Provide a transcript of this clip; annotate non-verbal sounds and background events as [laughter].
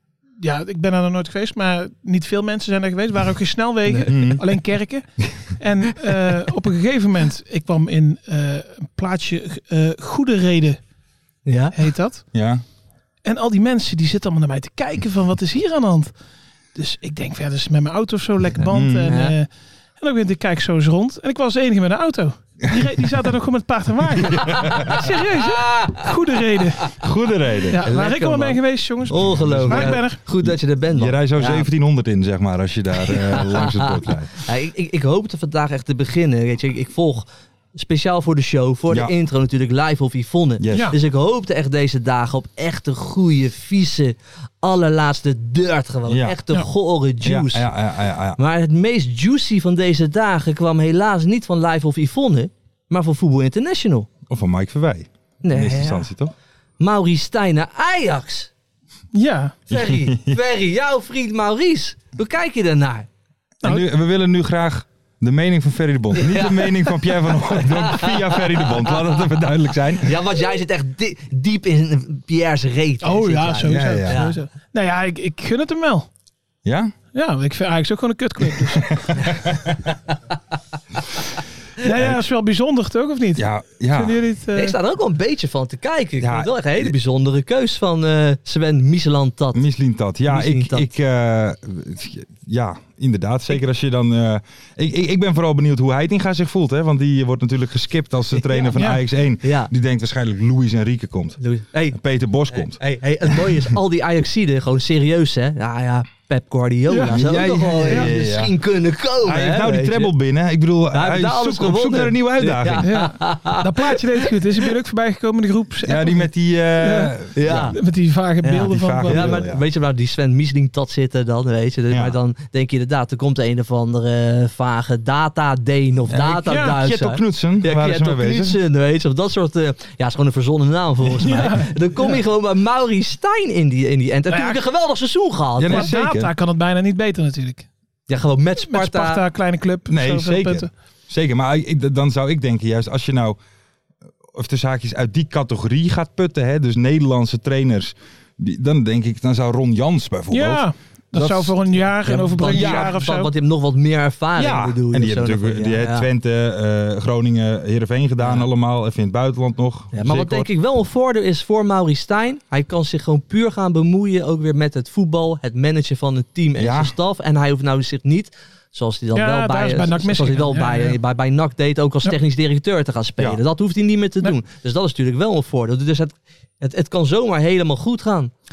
ja, ik ben er nog nooit geweest, maar niet veel mensen zijn er geweest. Er waren ook geen snelwegen, Mm-hmm. alleen kerken. en eh, op een gegeven moment, ik kwam in eh, een plaatsje eh Goede Reden, Ja. heet dat. Ja, En al die mensen die zitten allemaal naar mij te kijken van wat is hier aan de hand? Dus ik denk, ja, dat is met mijn auto of zo, lekker band. Mm, en, ja. eh, en dan ben ik, ik kijk zo eens rond. En ik was de enige met een auto. Die, re- die zat daar nog gewoon met paard en wagen. Serieus, hè? Goede reden. goede reden. Ja, waar ik Lekker, allemaal man. Oh. ben geweest, jongens. Ongelooflijk. Maar ik ben er. Goed dat je er bent, man. Je rijdt zo Ja. 1700 in, zeg maar, als je daar [laughs] eh, langs het bord rijdt. Ja, ik, ik, ik hoopte vandaag echt te beginnen. Weet je, ik, ik volg speciaal voor de show, voor Ja. de intro natuurlijk, live of Yvonne. Yes. Ja. Dus ik hoopte echt deze dagen op echte goede, vieze, allerlaatste dirt gewoon. Ja. Echte Ja. gore juice. Ja, ja, ja, ja, ja. Maar het meest juicy van deze dagen kwam helaas niet van Live of Yvonne, maar van Voetbal International. Of van Mike Verwij. In eerste Nee, instantie, toch? Maurice Stijn naar Ajax. [laughs] Ja. Ferry, Ferry, jouw vriend Maurice. Hoe kijk je daarnaar? En Nou, nu, we willen nu graag de mening van Ferry de Bond. Niet de mening van Pierre van [laughs] Hooydonk via Ferry de Bond. Laat dat even duidelijk zijn. Ja, want jij zit echt di- diep in Pierre's reet. Oh Zit ja, jij. sowieso. Ja, ja. sowieso. Nou ja, ik, ik gun het hem wel. Ja? Ja, want ik vind Ajax ook gewoon een kutclub. Dus. nou ja, dat is wel bijzonder toch, of niet? Ja, ja. Vinden jullie het... eh, Nee, Ik sta er ook wel een beetje van te kijken. Ik Ja, vond het wel echt een hele bijzondere keus van eh Sven Miseland dat. Mislien dat. Ja, Mislien ik, Tat. ik, eh, ja, inderdaad. Zeker als je dan... eh, ik, ik, ik ben vooral benieuwd hoe Heitinga zich voelt. Hè? Want die wordt natuurlijk geskipt als de trainer van Ja. Ajax 1. Ja. Die denkt waarschijnlijk Louis en Rieke komt. Hey, En Peter Bos komt. hey, hey, het mooie is, al die Ajaxiden, gewoon serieus hè. Ja, ja, Pep Guardiola Ja, zou ja, ook nog ja, wel ja, ja, ja. misschien kunnen komen. Hij heeft hè, nou die weet je. treble binnen. Ik bedoel, heeft hij daar is alles zoek- op zoek gewonnen. naar een nieuwe uitdaging. Ja, dat plaatje deed het goed. Is er ben je ook voorbij gekomen in de groep? Ja, die met die... eh, Ja. Ja. Met die vage Ja, beelden die van... vage van- Ja, maar Ja. weet je waar die Sven Miesling dat zitten dan, weet je. Dus- Ja. Maar dan denk je inderdaad, er komt een of andere vage data-deen of Ja, data ja, Kjetil Knutsen, Ja, waren ze mee Kjetil bezig. Knutsen, weet je, of dat soort... eh, ja, het is gewoon een verzonnen naam [laughs] volgens mij. Dan kom je gewoon bij Mauri Stijn in die, in die end. En Nou toen ja, heb ik een geweldig seizoen gehad. Ja, Ja, nee, Qua zeker. data kan het bijna niet beter natuurlijk. gewoon met Met Sparta. Sparta, kleine club. Nee, zoveel zeker. punten. Zeker, maar ik- dan zou ik denken, juist als je nou, of de zaakjes uit die categorie gaat putten, hè, dus Nederlandse trainers, die, dan denk ik, dan zou Ron Jans bijvoorbeeld, Ja, Dat, zou voor een jaar, en over een ja, jaar of zo. Want je hebt nog wat meer ervaring, bedoel je. en die of heeft zo natuurlijk daarvan. die Ja, heeft ja. Twente, eh, Groningen, Heerenveen gedaan allemaal. Even in het buitenland nog. Ja, maar wat denk ik wel een voordeel is voor Mauri Stijn, hij kan zich gewoon puur gaan bemoeien ook weer met het voetbal, het managen van het team en Ja. zijn staf. En hij hoeft nou zich niet, zoals hij dan Ja, wel daar bij, is bij NAC zoals hij wel misgegaan. Ja, bij, ja. bij, bij NAC deed, ook als Ja. technisch directeur te gaan spelen. Ja. Dat hoeft hij niet meer te Nee. doen. Dus dat is natuurlijk wel een voordeel. Dus het, het, het kan zomaar helemaal goed gaan.